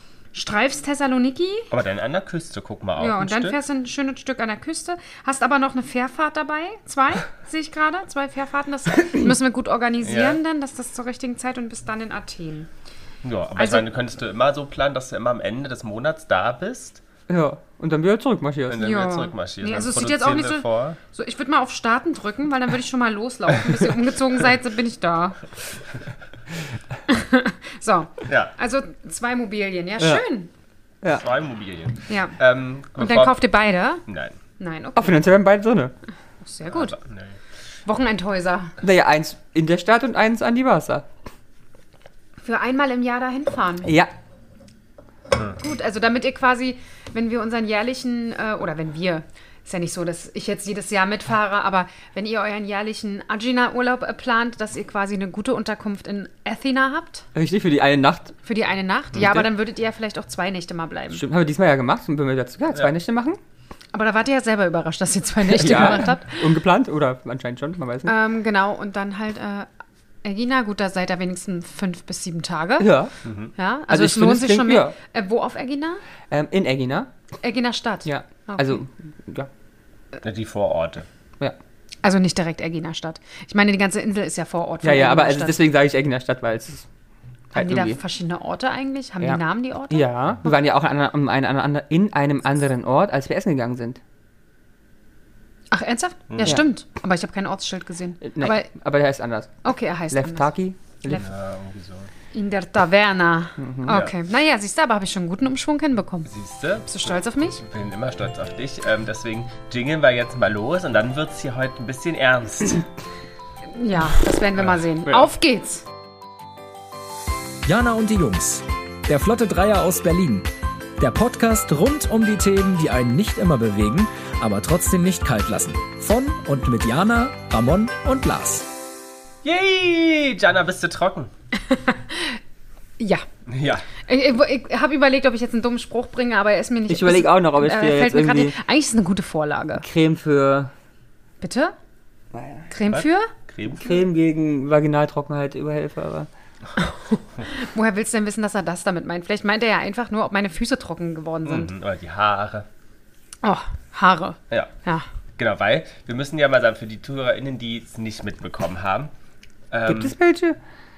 streifst Thessaloniki, Aber dann an der Küste, guck mal auch. ja, ein und dann Stück. fährst du ein schönes Stück an der Küste, hast aber noch eine Fährfahrt dabei, zwei, sehe ich gerade, zwei Fährfahrten, das müssen wir gut organisieren Ja. dann, dass das zur richtigen Zeit und bist dann in Athen. Ja, aber also- ich meine, könntest du immer so planen, dass du immer am Ende des Monats da bist Ja, und dann wieder zurückmarschiert. und dann Ja. wieder zurückmarschierst. Nee, Dann also es sieht jetzt auch produzieren nicht wir so- Vor. So, ich würde mal auf Starten drücken, weil dann würde ich schon mal loslaufen, bis ihr umgezogen seid, dann bin ich da. so, Ja, also zwei Mobilien, ja, Ja. schön. zwei Immobilien. Ja. Ähm, Und dann kauft ihr beide? Nein. Nein, okay. Auch finanziell werden beide drinne. Sehr gut. Aber, nee. Wochenendhäuser. Naja, eins in der Stadt und eins an die Wasser. Für einmal im Jahr dahin fahren. Ja. Gut, also damit ihr quasi, wenn wir unseren jährlichen, äh, oder wenn wir, ist ja nicht so, dass ich jetzt jedes Jahr mitfahre, aber wenn ihr euren jährlichen Agina-Urlaub äh, plant, dass ihr quasi eine gute Unterkunft in Athena habt, Richtig, für die eine Nacht. für die eine Nacht. Ja, aber dann würdet ihr ja vielleicht auch zwei Nächte mal bleiben. Stimmt, haben wir diesmal ja gemacht und wenn wir dazu ja, zwei Ja. Nächte machen. Aber da wart ihr ja selber überrascht, dass ihr zwei Nächte gemacht habt. Ungeplant oder anscheinend schon, man weiß nicht. Ähm, genau, und dann halt äh, Ägina, gut, da seid ihr wenigstens fünf bis sieben Tage. Ja. Ja, also, Also es ich finde, lohnt es sich klingt- schon mehr. ja. Äh, wo auf Ägina? Ähm, in Egina. Ägina Stadt. Ja. Ah, Okay. Also, ja. Ja, Die Vororte. Ja, Also nicht direkt Ägina Stadt. Ich meine, die ganze Insel ist ja Vorort von ja, ja aber Ägina also Stadt. deswegen sage ich Egina Stadt, weil es ist Haben halt die da irgendwie- verschiedene Orte eigentlich? Haben Ja. die Namen, die Orte? Ja, wir waren ja auch an, einer- an, einer- an, einer- in einem anderen Ort, als wir essen gegangen sind. Ach, ernsthaft? Ja, stimmt. Aber ich habe kein Ortsschild gesehen. Äh, Nein, Aber aber, aber der heißt anders. okay, er heißt Left anders. Taki. Left- Ja, Äh, irgendwie so. In der Taverna. Mhm. Okay. Naja, siehst du, aber habe ich schon einen guten Umschwung hinbekommen. Siehst du? Bist du stolz auf mich? Ich bin immer stolz auf dich. Ähm, deswegen jingeln wir jetzt mal los und dann wird's hier heute ein bisschen ernst. Ja, das werden wir mal sehen. Ja. Auf geht's! Jana und die Jungs. Der Flotte Dreier aus Berlin. Der Podcast rund um die Themen, die einen nicht immer bewegen, aber trotzdem nicht kalt lassen. Von und mit Jana, Ramon und Lars. Yay! Jana, bist du trocken? Ja. Ja. Ich, ich, ich habe überlegt, ob ich jetzt einen dummen Spruch bringe, aber er ist mir nicht. äh, Ich überlege auch noch, ob ich dir fällt jetzt mir grad irgendwie- nicht- Eigentlich ist es eine gute Vorlage. Creme für Bitte? Creme für? Creme? Creme gegen Vaginaltrockenheit überhelfe, aber. Woher willst du denn wissen, dass er das damit meint? Vielleicht meint er ja einfach nur, ob meine Füße trocken geworden Hm. sind. Mhm, Oder die Haare. Oh, Haare. Ja. Ja. Genau, weil wir müssen ja mal sagen, für die ZuhörerInnen, die es nicht mitbekommen haben, Gibt es welche?